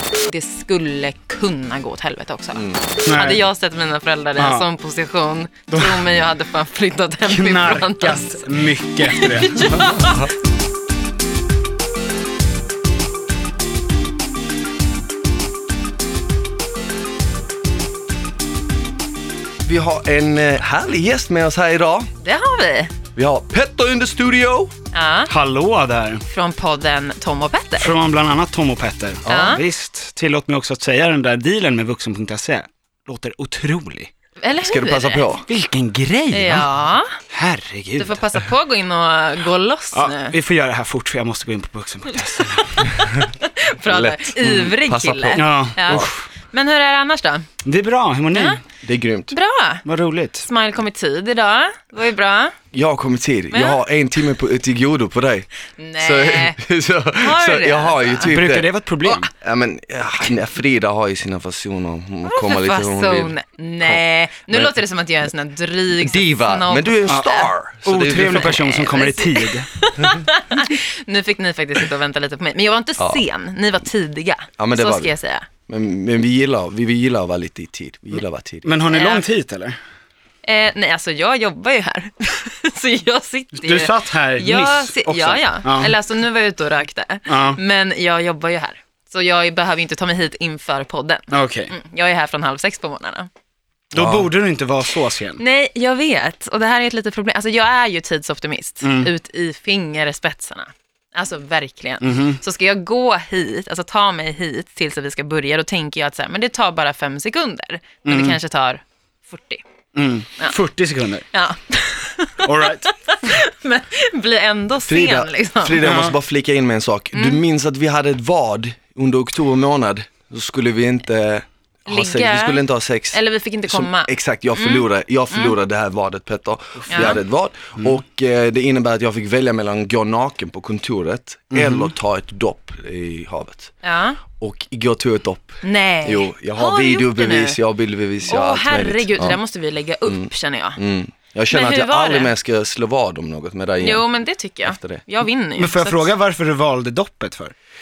Det skulle kunna gå åt helvete också. Mm. Hade jag sett mina föräldrar i en Ja. sån position, tro mig jag hade fan flyttat hemifrån. Knarkat mycket efter det. Vi har en eh, härlig gäst med oss här idag. Det har vi. Vi har Petter in the studio. Ja, Hallå där. från podden Tom och Petter. Från bland annat Tom och Petter. Ja. Visst, tillåt mig också att säga den där dealen med vuxen.se. Låter otrolig. Eller hur? Ska du passa på? Vilken grej! va? Ja, Herregud. du får passa på att gå in och gå loss ja, nu. vi får göra det här fort för jag måste gå in på vuxen.se. Pratar lätt. Mm, ivrig Passa kille. på. Ja, Usch. Men hur är det annars då? Det är bra, hur mår ni? Ja. Det är grymt. Bra. Vad roligt. Smile kom i tid idag. Det var ju bra. Jag har kommit tid. Men- Jag har en timme på, eh, till godo på dig. Nej. Så, så, du så det, jag har ju alltså? typ Brukar det vara ett problem? Ja men, ja, nej, Frida har ju sina fasoner. Hon kommer Varför lite hur hon vill. fason? Nej, nu låter det som att jag är en sån här dryg sån Diva, snobb. men du är en star. så det är- Otrevlig person som kommer i tid. Nu fick ni faktiskt sitta och vänta lite på mig. Men jag var inte sen, ni var tidiga. Ja, men det så var ska vi. jag säga. Men, men vi, gillar, vi, vi gillar att vara lite i tid. Vi gillar att vara tidiga. Men har ni Ja. långt hit eller? Eh, nej, alltså jag jobbar ju här. så jag sitter ju... Du satt här jag nyss si- också. Ja, ja, Ja. Eller alltså nu var jag ute och rökte. Ja. Men jag jobbar ju här. Så jag behöver ju inte ta mig hit inför podden. Okej, Mm, Jag är här från halv sex på morgnarna. då borde du inte vara så sen. Nej, jag vet. Och det här är ett litet problem. Alltså jag är ju tidsoptimist Mm. ut i fingerspetsarna. Alltså verkligen. Mhm. Så ska jag gå hit, alltså ta mig hit tills att vi ska börja, då tänker jag att så här, men det tar bara fem sekunder. Men Mm. det kanske tar 40. Mm. 40 sekunder. Ja, All right. men blir ändå Frida, sen liksom. Mm. Frida jag Ja. måste bara flika in med en sak. Du minns att vi hade ett vad under oktober månad, så skulle vi inte ha Ligga. sex. Vi skulle inte ha sex. Eller vi fick inte Som- komma. Mm. Exakt, jag förlorade, jag förlorade det här vadet Petter. Vi Ja. hade ett vad och eh, det innebär att jag fick välja mellan att gå naken på kontoret eller ta ett dopp i havet. ja. Och igår tog jag ett dopp. Nej. Jo, jag har, du gjort det videobevis, nu? jag har bildbevis, jag har Åh allt möjligt. herregud, det där Ja. måste vi lägga upp känner jag. Mm. Jag känner Men att hur jag var aldrig det? mer ska slå vad om något med dig igen. Jo men det tycker jag. Efter det. Jag vinner ju. Men får jag så att- fråga varför du valde doppet för?